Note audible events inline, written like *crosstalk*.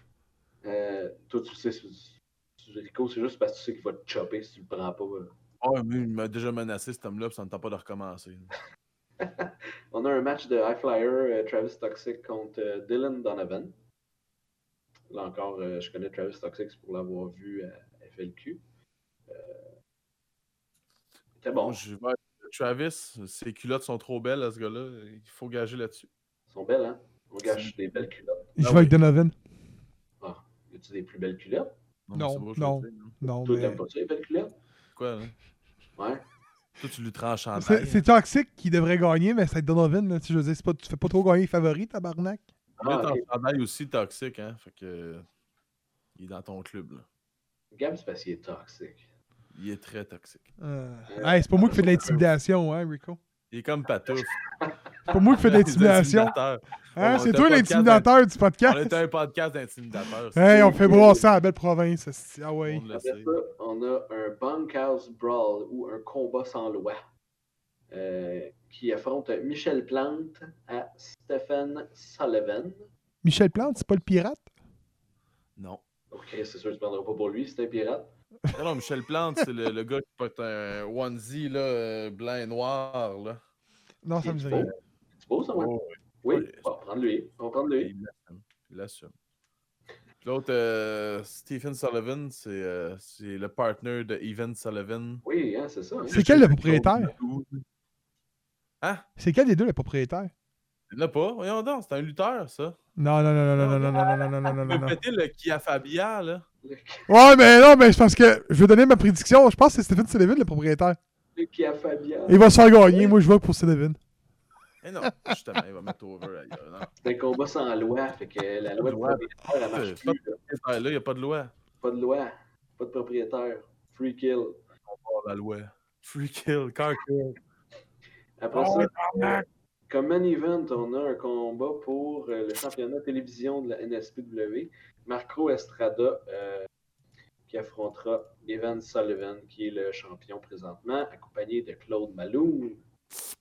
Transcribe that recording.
Euh, toi, tu sais, c'est- c'est- Rico, c'est juste parce que tu sais qu'il va te chopper si tu le prends pas. euh. Oh, mais il m'a déjà menacé cet homme-là, puis ça ne tente pas de recommencer. On a un match de High Flyer, euh, Travis Toxic contre euh, Dylan Donovan. Là encore, euh, je connais Travis Toxic c'est pour l'avoir vu à FLQ. Euh, C'était bon. Moi, je vais avec Travis, ses culottes sont trop belles à ce gars-là. Il faut gager là-dessus. Ils sont belles, hein? On gâche des belles culottes. Je Ah vais oui. avec Donovan. Ah, y a-tu des plus belles culottes? mais Non, c'est beau, je non. le dis, hein. Non, Toi, mais. t'aimes pas ça, les belles culottes? Quoi, hein? Ouais. Toi, tu lui tranches en hein? C'est c'est toxique qui devrait gagner, mais c'est Donovan. Là, tu sais, je veux dire, c'est pas, tu fais pas trop gagner les favoris, tabarnak. Ah, ton ok. chandail aussi toxique, hein. Fait que. Il est dans ton club, là. Gab, c'est parce qu'il est toxique. Il est très toxique. Euh, hey, c'est pas moi qui fais de l'intimidation, hein, Rico. Il est comme Patouf. C'est pas moi *laughs* qui fais de l'intimidation. Hein, On c'est était toi un l'intimidateur du On podcast. est un podcast d'intimidateurs. *laughs* c'est Hey, tout on fait brasser à la belle province. esti. Ah le ouais. monde le Après sait. ça, on a un Bunkhouse Brawl ou un combat sans loi euh, qui affronte Michel Plante à Stephen Sullivan. Michel Plante, c'est pas le pirate? Non. Ok, c'est sûr, tu prendras pas pour lui, c'est un pirate. Non, Ah non, Michel Plante, c'est le, le gars qui porte un onesie là, euh, blanc et noir. Là. Non, Ah, ça me dit C'est rien. beau. C'est beau, ça, ouais? Oh, Oui, oui. on va prendre lui. On va prendre lui. Il l'assume. Il l'assume. Puis L'autre, euh, Stephen Sullivan, c'est euh, c'est le partner de Evan Sullivan. Oui, hein, c'est ça. hein. C'est quel le propriétaire? Hein? C'est quel des deux le propriétaire? Il n'y en a pas. Voyons donc, c'est un lutteur, ça. Non, non, non, non, non, non, non, non, non, non, non, non, *laughs* non. C'était le Kia Fabia, là. Ouais, mais non, mais c'est parce que je vais donner ma prédiction. Je pense que c'est Stephen Sullivan le propriétaire. Le qui a Fabian. Il va se faire gagner. Moi, je vois pour Sullivan. Eh non, *laughs* justement, il va mettre over ailleurs. Non. C'est un combat sans loi, fait que la loi de Ouais. propriétaire, elle marche C'est pas- plus. là. Ah, Là, il n'y a pas de loi. Pas de loi. Pas de propriétaire. Free kill. Oh, la loi. Free kill, car kill. Après ça, euh, comme main event, on a un combat pour euh, le championnat télévision de la NSPW. Marco Estrada euh, qui affrontera Evan Sullivan, qui est le champion présentement, accompagné de Claude Malou.